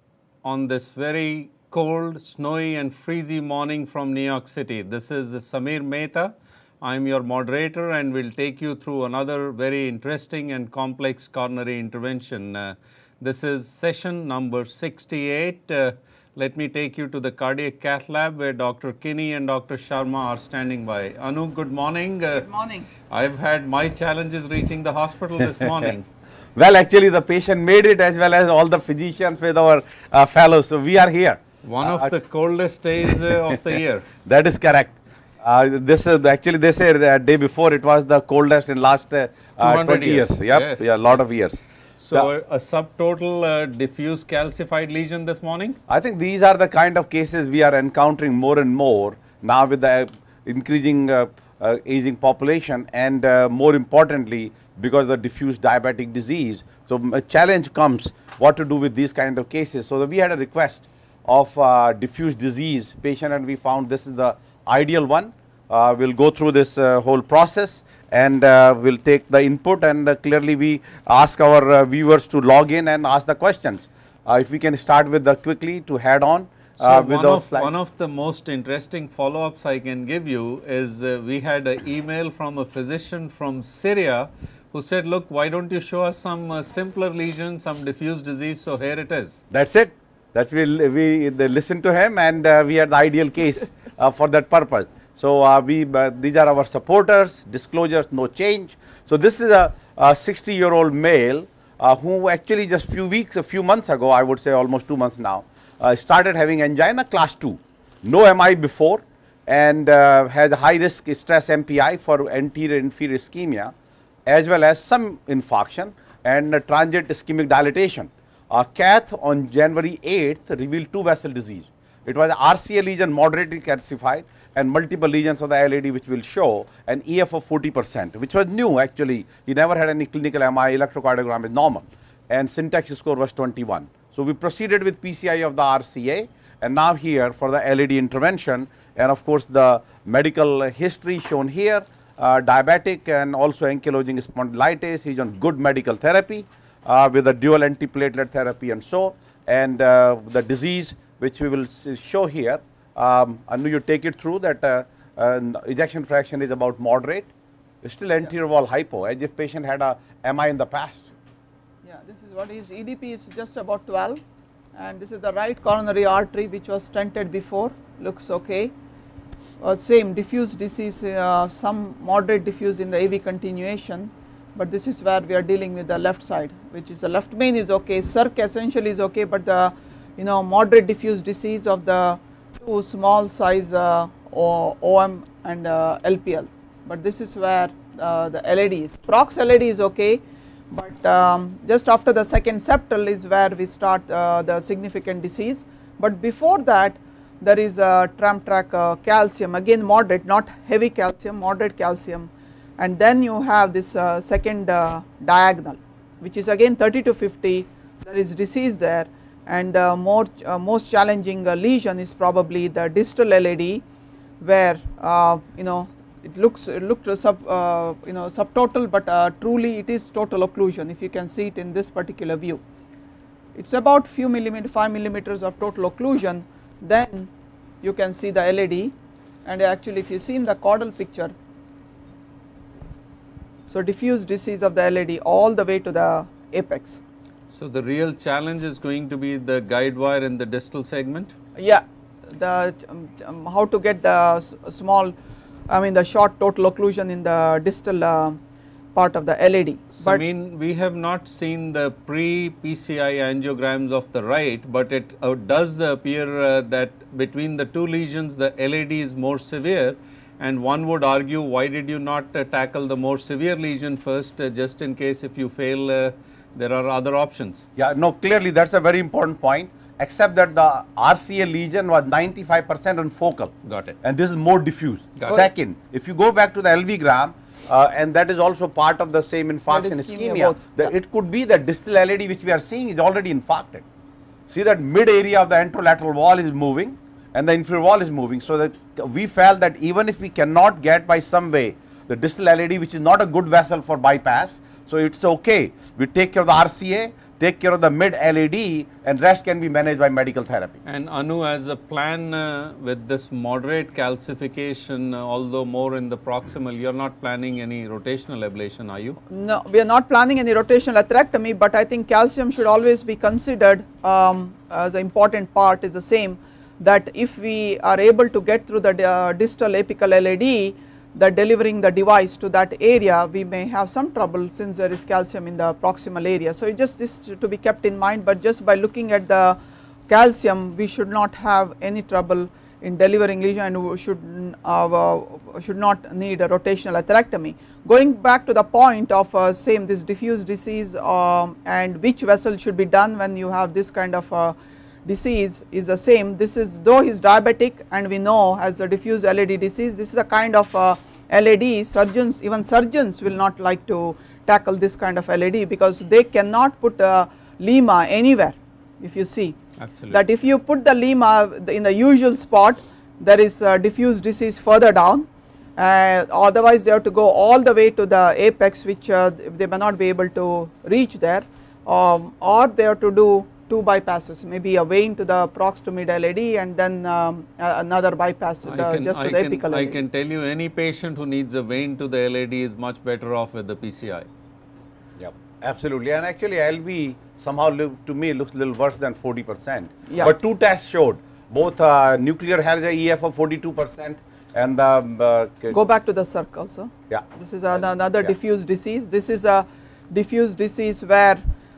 on this very cold, snowy, and freezy morning from New York City. This is Samir Mehta. I'm your moderator and will take you through another very interesting and complex coronary intervention. Uh, this is session number 68. Uh, let me take you to the cardiac cath lab where Dr. Kini and Dr. Sharma are standing by. Anu, good morning. Uh, Good morning. I've had my challenges reaching the hospital this morning. Well, actually, the patient made it as well as all the physicians with our uh, fellows. So, we are here. One of the coldest days uh, of the year. That is correct. Uh, this is actually they say the day before it was the coldest in last uh, uh, 200 20 years. years. Yep, Yes, yeah, lot of years. So, a subtotal uh, diffuse calcified lesion this morning? I think these are the kind of cases we are encountering more and more now with the increasing uh, uh, aging population and uh, more importantly because of the diffuse diabetic disease. So a challenge comes what to do with these kind of cases. So we had a request of uh, diffuse disease patient and we found this is the ideal one. Uh, we'll go through this uh, whole process and uh, we'll take the input and uh, clearly we ask our uh, viewers to log in and ask the questions. If we can start with the quickly to head on So, one, of, one of the most interesting follow ups I can give you is we had an email from a physician from Syria who said, Look, why don't you show us some uh, simpler lesion, some diffuse disease? So, here it is. That's it. That's we we they listen to him and uh, we are the ideal case uh, for that purpose. So uh, we uh, these are our supporters. Disclosures, no change. So this is a, a 60 year old male uh, who actually just few weeks, a few months ago, I would say almost two months now, started having angina class two, no MI before, and has high risk stress MPI for anterior inferior ischemia, as well as some infarction and uh, transient ischemic dilatation. A cath on January 8th revealed two vessel disease. It was RCA lesion moderately calcified and multiple lesions of the LAD which will show an EF of 40 percent, which was new actually. He never had any clinical MI, electrocardiogram is normal and syntax score was 21. So we proceeded with PCI of the RCA and now here for the LAD intervention and of course the medical history shown here, uh, diabetic and also ankylosing spondylitis, he is on good medical therapy uh, with a dual antiplatelet therapy and so and uh, the disease which we will show here, um, Anu you take it through that uh, uh, ejection fraction is about moderate, still anterior wall hypo as if patient had a MI in the past. Yeah, this is what is EDP is just about 12 and this is the right coronary artery which was stented before looks okay. Uh, same diffuse disease uh, some moderate diffuse in the AV continuation but this is where we are dealing with the left side which is the left main is okay circ essentially is okay but the you know moderate diffuse disease of the two small size uh, OM and uh, LPLs but this is where uh, the LAD is. Prox LAD is okay but um, just after the second septal is where we start uh, the significant disease but before that there is a tram track uh, calcium again moderate not heavy calcium moderate calcium. And then you have this uh, second uh, diagonal which is again 30 to 50 there is disease there. And uh, more uh, most challenging uh, lesion is probably the distal LAD where you know it looks it looked sub you know subtotal but truly it is total occlusion if you can see it in this particular view. It is about few millimeter 5 millimeters of total occlusion then you can see the LAD and actually if you see in the caudal picture so diffuse disease of the LAD all the way to the apex. So, the real challenge is going to be the guide wire in the distal segment. yeah. The um, um, how to get the s- small I mean the short total occlusion in the distal uh, part of the LAD So, I mean, we have not seen the pre PCI angiograms of the right, but it uh, does appear uh, that between the two lesions, the LAD is more severe. And one would argue, why did you not uh, tackle the more severe lesion first, uh, just in case if you fail, uh, there are other options? Yeah, no, clearly that's a very important point, except that the RCA lesion was 95% on focal. Got it. And this is more diffuse. Got it. Second, if you go back to the LV gram, uh, and that is also part of the same infarction ischemia ischemia, that it could be the distal LAD which we are seeing is already infarcted. See that mid area of the anterolateral wall is moving and the inferior wall is moving. So that we felt that even if we cannot get by some way the distal LAD which is not a good vessel for bypass, so it's okay. We take care of the RCA, take care of the mid LAD, and rest can be managed by medical therapy. And Anu, as a plan uh, with this moderate calcification, uh, although more in the proximal, you're not planning any rotational ablation, are you? No, we are not planning any rotational atherectomy, but I think calcium should always be considered um, as an important part is the same that if we are able to get through the uh, distal apical LAD, the delivering the device to that area, we may have some trouble since there is calcium in the proximal area. So, just this to be kept in mind, but just by looking at the calcium, we should not have any trouble in delivering lesion and should, uh, uh, should not need a rotational atherectomy. Going back to the point of uh, same this diffuse disease um, and which vessel should be done when you have this kind of uh, disease is the same. This is though he is diabetic and we know as a diffuse LAD disease, this is a kind of uh, LAD surgeons even surgeons will not like to tackle this kind of LAD because they cannot put a lima anywhere if you see Absolutely. that if you put the lima in the usual spot there is diffuse disease further down uh, otherwise they have to go all the way to the apex which uh, they may not be able to reach there um, or they have to do two bypasses maybe a vein to the prox to mid LAD and then um, another bypass I uh, can, just I to the can, apical I LAD. can tell you any patient who needs a vein to the LAD is much better off with the PCI. Yep, absolutely. And actually, LV somehow look, to me looks a little worse than 40 percent. Yeah. But two tests showed both uh, nuclear has a EF of 42 percent and the um, uh, Go back to the circle sir. yeah This is an- another Yeah. diffuse disease. This is a diffuse disease where